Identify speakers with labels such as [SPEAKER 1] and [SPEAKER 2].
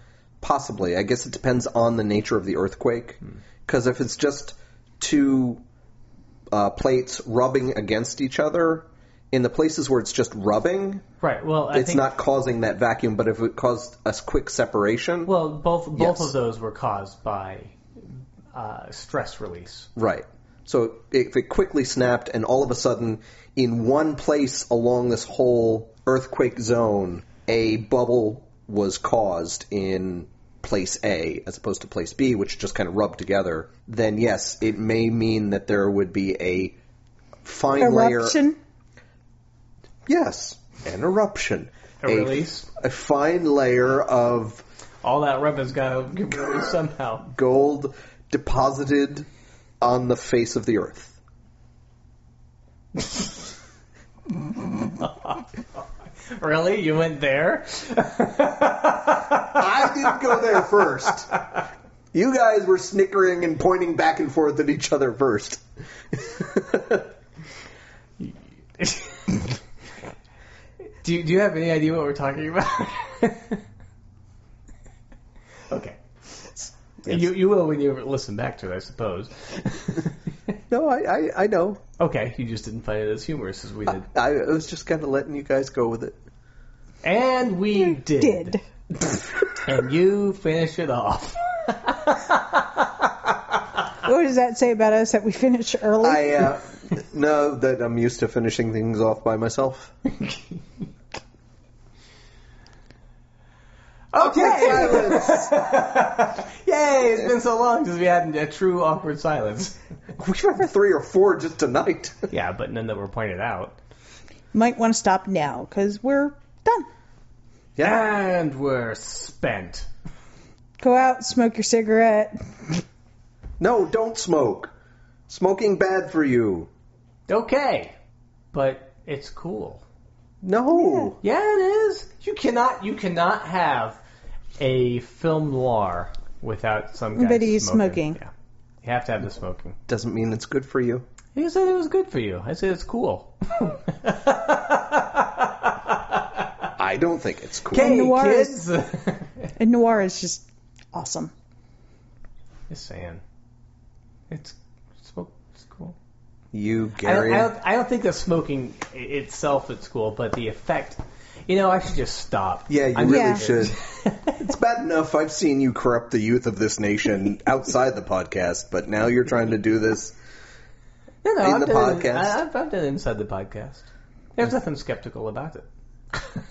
[SPEAKER 1] Possibly. I guess it depends on the nature of the earthquake.
[SPEAKER 2] Hmm.
[SPEAKER 1] Because if it's just two uh, plates rubbing against each other, in the places where it's just rubbing,
[SPEAKER 2] Right. Well, I
[SPEAKER 1] it's
[SPEAKER 2] think
[SPEAKER 1] not causing that vacuum, but if it caused a quick separation,
[SPEAKER 2] well both both
[SPEAKER 1] Yes.
[SPEAKER 2] of those were caused by uh, stress release.
[SPEAKER 1] Right. So if it quickly snapped and all of a sudden in one place along this whole earthquake zone, a bubble was caused in place A as opposed to place B, which just kind of rubbed together, then yes, it may mean that there would be a fine layer.
[SPEAKER 3] eruption.
[SPEAKER 1] Yes, an eruption.
[SPEAKER 2] A release.
[SPEAKER 1] A fine layer of
[SPEAKER 2] All that rubbing's got to give release somehow.
[SPEAKER 1] gold deposited on the face of the earth.
[SPEAKER 2] really, you went there?
[SPEAKER 1] I didn't go there first. You guys were snickering and pointing back and forth at each other first.
[SPEAKER 2] Do you, do you have any idea what we're talking about? okay. You you will when you listen back to it, I suppose.
[SPEAKER 1] No, I, I, I know.
[SPEAKER 2] okay, you just didn't find it as humorous as we did,
[SPEAKER 1] I, I was just kind of letting you guys go with it.
[SPEAKER 2] and we did.
[SPEAKER 3] Did.
[SPEAKER 2] and you finish it off.
[SPEAKER 3] What does that say about us that we finish early?
[SPEAKER 1] I uh, know that I'm used to finishing things off by myself.
[SPEAKER 2] Okay,
[SPEAKER 1] Silence.
[SPEAKER 2] yay! It's been so long since we had a true awkward silence.
[SPEAKER 1] We've had three or four just tonight.
[SPEAKER 2] Yeah, but none that were pointed out.
[SPEAKER 3] Might want to stop now because we're done.
[SPEAKER 2] And we're spent.
[SPEAKER 3] Go out, smoke your cigarette.
[SPEAKER 1] No, don't smoke. Smoking bad for you.
[SPEAKER 2] okay, but it's cool.
[SPEAKER 1] No.
[SPEAKER 2] Yeah, it is. You cannot you cannot have a film noir without some guy
[SPEAKER 3] But he's smoking.
[SPEAKER 2] Yeah. You have to have the smoking.
[SPEAKER 1] Doesn't mean it's good for you.
[SPEAKER 2] He said it was good for you. I said it's cool.
[SPEAKER 1] I don't think it's cool.
[SPEAKER 2] Hey,
[SPEAKER 3] noir
[SPEAKER 2] kids.
[SPEAKER 3] is- And noir is just awesome.
[SPEAKER 2] Just saying. It's smoke. It's cool.
[SPEAKER 1] You,
[SPEAKER 2] I don't,
[SPEAKER 1] Gary.
[SPEAKER 2] I, don't, I don't think that smoking i- itself is cool, but the effect. You know, I should just stop.
[SPEAKER 1] Yeah, you
[SPEAKER 2] I'm-
[SPEAKER 1] really
[SPEAKER 3] Yeah.
[SPEAKER 1] should. It's bad enough I've seen you corrupt the youth of this nation outside the podcast, but now you're trying to do this.
[SPEAKER 2] No, no,
[SPEAKER 1] In
[SPEAKER 2] I've
[SPEAKER 1] the
[SPEAKER 2] done It,
[SPEAKER 1] podcast.
[SPEAKER 2] I, I've, I've done it inside the podcast. There's nothing skeptical about it.